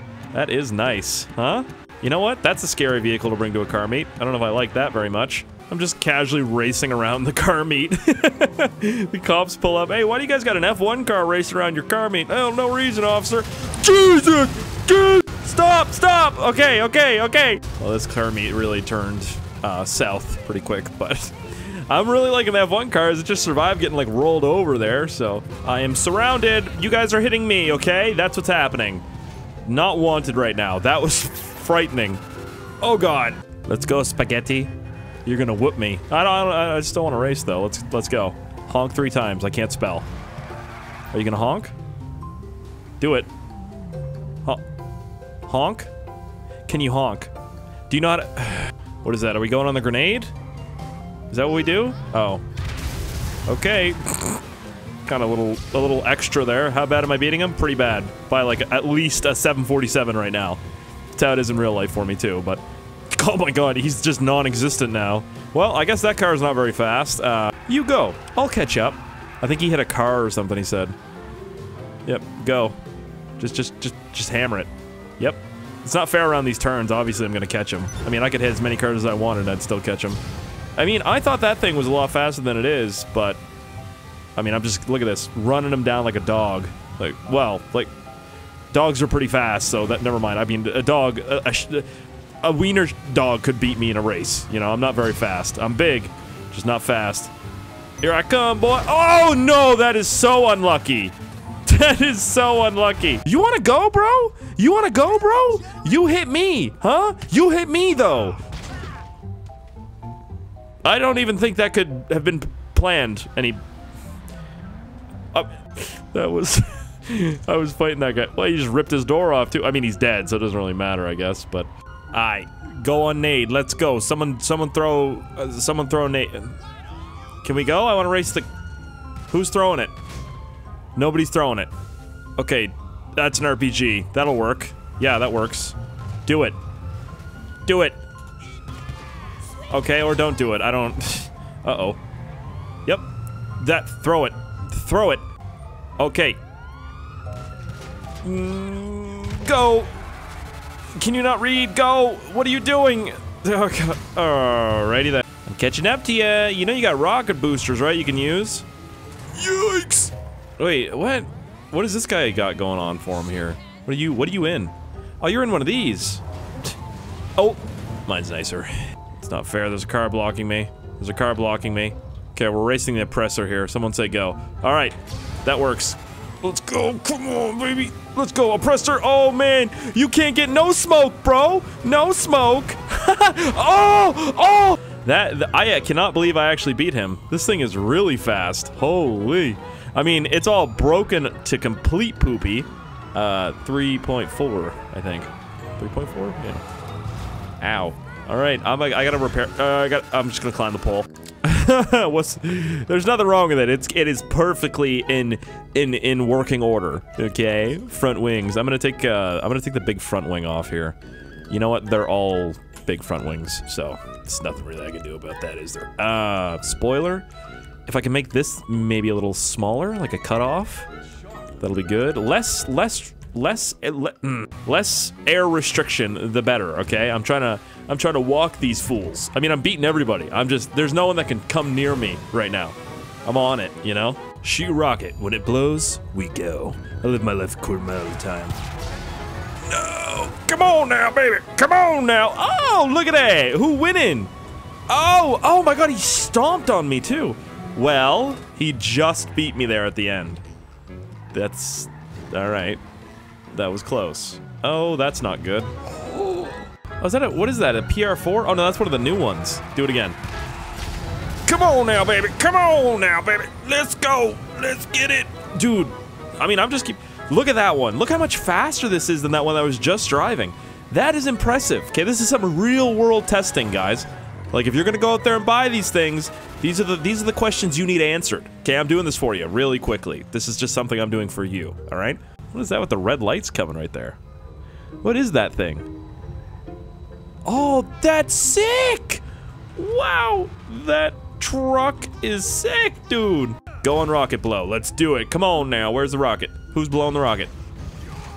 That is nice, huh? You know what? That's a scary vehicle to bring to a car meet. I don't know if I like that very much. I'm just casually racing around the car meet. the cops pull up. Hey, why do you guys got an F1 car racing around your car meet? Oh, no reason, officer. Jesus! Jesus! Stop! Stop! Okay, okay, okay. Well, this car meet really turned uh, south pretty quick, but I'm really liking the F1 cars. It just survived getting like rolled over there, so I am surrounded. You guys are hitting me, okay? That's what's happening. Not wanted right now. That was frightening. Oh god. Let's go, spaghetti. You're gonna whoop me. I don't. I just don't want to race though. Let's let's go. Honk three times. I can't spell. Are you gonna honk? Do it. Hon honk? Can you honk? Do you not? What is that? Are we going on the grenade? Is that what we do? Oh. Okay. kind of a little a little extra there. How bad am I beating him? Pretty bad. By like at least a 747 right now. That's how it is in real life for me too, but oh my god, he's just non-existent now. Well, I guess that car is not very fast. Uh, you go. I'll catch up. I think he hit a car or something, he said. Yep, go. Just, just, just, just hammer it. Yep. It's not fair around these turns. Obviously, I'm going to catch him. I mean, I could hit as many cars as I wanted, I'd still catch him. I mean, I thought that thing was a lot faster than it is, but I mean, I'm just, look at this, running him down like a dog. Like, well, like, dogs are pretty fast, so that, never mind. I mean, a dog, a, a, a wiener dog could beat me in a race. You know, I'm not very fast. I'm big, just not fast. Here I come, boy. Oh, no, that is so unlucky. That is so unlucky. You want to go, bro? You want to go, bro? You hit me, huh? You hit me, though. I don't even think that could have been planned any that was... I was fighting that guy. Well, he just ripped his door off, too. I mean, he's dead, so it doesn't really matter, I guess, but... Alright, go on nade. Let's go. Someone, someone throw... Uh, someone throw nade. Can we go? I want to race the... Who's throwing it? Nobody's throwing it. Okay, that's an RPG. That'll work. Yeah, that works. Do it. Do it. Okay, or don't do it. I don't... Uh-oh. Yep. That, throw it. Throw it. Okay. Mm, go. Can you not read? Go. What are you doing? Oh, God. Alrighty then. I'm catching up to you. You know you got rocket boosters, right? You can use. Yikes. Wait, what? What is this guy got going on for him here? What are you, what are you in? Oh, you're in one of these. Oh, mine's nicer. It's not fair. There's a car blocking me. There's a car blocking me. Okay, we're racing the oppressor here. Someone say go. All right, that works. Let's go. Come on, baby. Let's go, oppressor. Oh, man. You can't get no smoke, bro. No smoke. oh, oh. That, I cannot believe I actually beat him. This thing is really fast. Holy. I mean, it's all broken to complete poopy. Uh, 3.4, I think. 3.4? Yeah. Ow. All right, I'm, I gotta repair. Uh, I got. I'm just gonna climb the pole. What's? There's nothing wrong with it. It's it is perfectly in in in working order. Okay, front wings. I'm gonna take. Uh, I'm gonna take the big front wing off here. You know what? They're all big front wings, so there's nothing really I can do about that, is there? Uh, spoiler. If I can make this maybe a little smaller, like a cutoff, that'll be good. Less less less eh, mm, less air restriction the better okay? I'm trying to i'm trying to walk these fools. I mean i'm beating everybody. I'm just there's no one that can come near me right now. I'm on it you know? Shoot rocket. When it blows we go. I live my life a quarter mile at a time. No! Come on now baby! Come on now! Oh look at that! Who winning? Oh oh my god he stomped on me too. Well he just beat me there at the end. That's all right that was close. Oh, that's not good. Oh, is that a, what is that, a PR4? Oh no, that's one of the new ones. Do it again. Come on now, baby. Come on now, baby. Let's go. Let's get it. Dude, I mean, I'm just keep, look at that one. Look how much faster this is than that one that I was just driving. That is impressive. Okay, this is some real world testing, guys. Like if you're gonna go out there and buy these things, these are the these are the questions you need answered. Okay, I'm doing this for you really quickly. This is just something I'm doing for you, all right? What is that with the red lights coming right there? What is that thing? Oh, that's sick! Wow, that truck is sick, dude. Go on rocket blow. Let's do it. Come on now. Where's the rocket? Who's blowing the rocket?